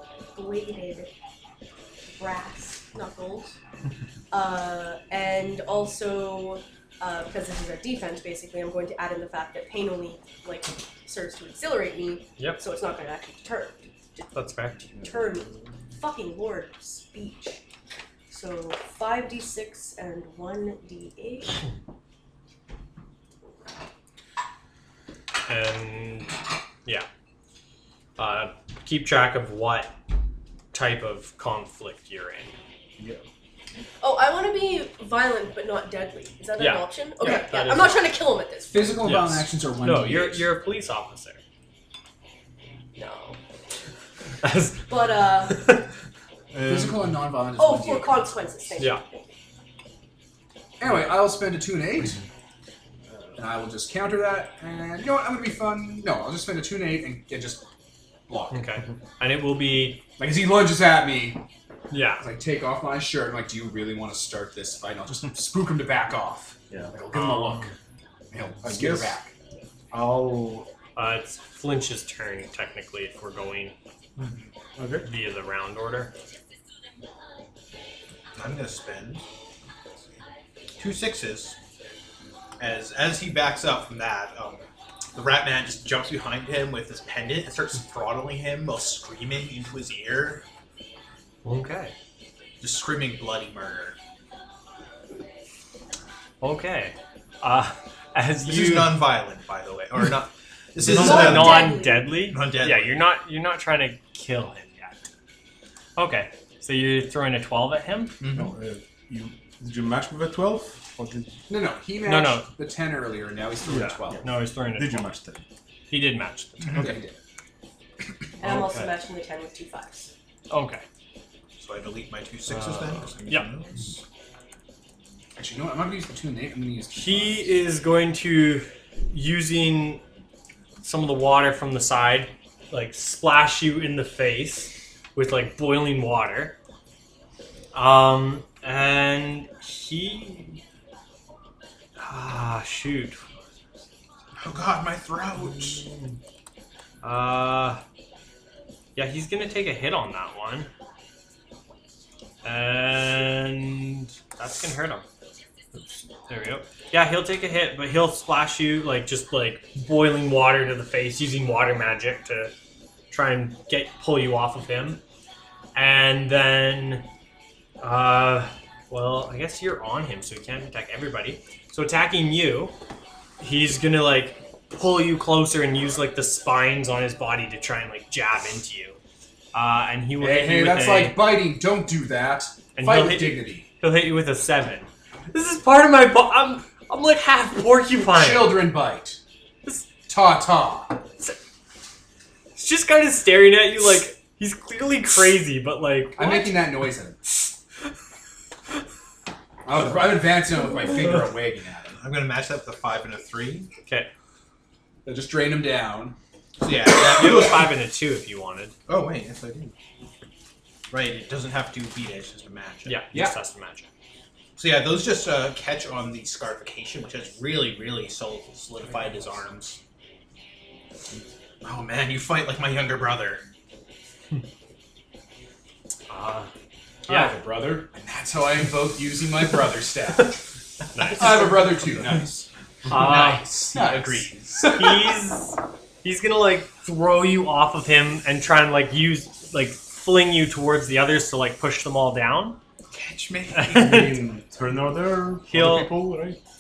bladed brass knuckles. uh, and also, uh, because this is a defense, basically, I'm going to add in the fact that pain only like serves to exhilarate me. Yep. So it's not going to actually turn That's fair. turn me. Fucking lord of speech. So 5d6 and 1d8. and yeah, uh, keep track of what type of conflict you're in. Oh, I want to be violent but not deadly. Is that Yeah. an option? Okay, that yeah. is I'm not it. trying to kill him at this. Physical and violent Yes. actions are one. No, D8. you're you're a police officer. No. As- But uh Um, physical and non-violent. Is oh, one for D8. consequences. Thank yeah, Anyway, I'll spend a two and eight, and I will just counter that. And you know what? I'm gonna be fun. No, I'll just spend a two and eight and, and just block. okay, and it will be Like as he lunges at me, yeah. as I take off my shirt, I'm like, "Do you really want to start this fight?" And I'll just spook him to back off. Yeah. Like, I'll give him a look. And he'll I skitter guess- back. I'll. Uh, it's Flinch's turn technically if we're going Okay. via the round order. I'm gonna spend two sixes. As as he backs up from that, um, the rat man just jumps behind him with his pendant and starts throttling him while screaming into his ear, Okay. just screaming bloody murder. Okay. Uh, as This you is non-violent, by the way, or not. This is This is non- non- non-deadly. Non-deadly. Yeah, you're not you're not trying to kill him yet. Okay, so you're throwing a twelve at him. Mm-hmm. No, uh, you did you match with a twelve or did, No, no, he matched No, no. the ten earlier, and now he's throwing Yeah. twelve. No, he's throwing a did you 12. match ten? He did match the time. Okay. he did. you. And I'm also Okay. matching the 10 with two fives. Okay. So I delete my two sixes Uh, then. 'cause I'm yeah. using those. Actually, you know what? I'm not gonna use the two and eight. I'm gonna use. two He fives. is going to using some of the water from the side, like splash you in the face with like boiling water. Um, and he ah shoot. Oh god, my throat! Uh, yeah, he's gonna take a hit on that one, and that's gonna hurt him. Oops. There we go. Yeah, he'll take a hit, but he'll splash you like just like boiling water to the face using water magic to try and get pull you off of him, and then, uh, well, I guess you're on him, so he can't attack everybody. So attacking you, he's gonna like pull you closer and use like the spines on his body to try and like jab into you. Uh, and he will Hey, hit hey, you with that's a, like biting. Don't do that. And Fight he'll with hit you- dignity. he'll hit you with a seven. This is part of my bo- I'm I'm like half porcupine. Children bite. Ta ta. He's just kind of staring at you like he's clearly crazy, but like I'm what? making that noise at him. I'm I'm advancing him with my finger and wagging at him. I'm gonna match that with a five and a three. okay. I just drain him down. So yeah, that- You have a five and a two if you wanted. Oh wait, yes I did. Right, it doesn't have to beat it, it's just a match. Yeah, Yeah. just has to match it. So yeah, those just uh, catch on the scarification, which has really, really sol- solidified his arms. Oh man, you fight like my younger brother. Uh, I yeah, have a brother, and that's how I invoke using my brother staff. nice. I have a brother too. Nice. Uh, nice. He nice. agrees. he's he's gonna like throw you off of him and try and like use like fling you towards the others to like push them all down. Catch me. In turn order, for He'll- the people, right?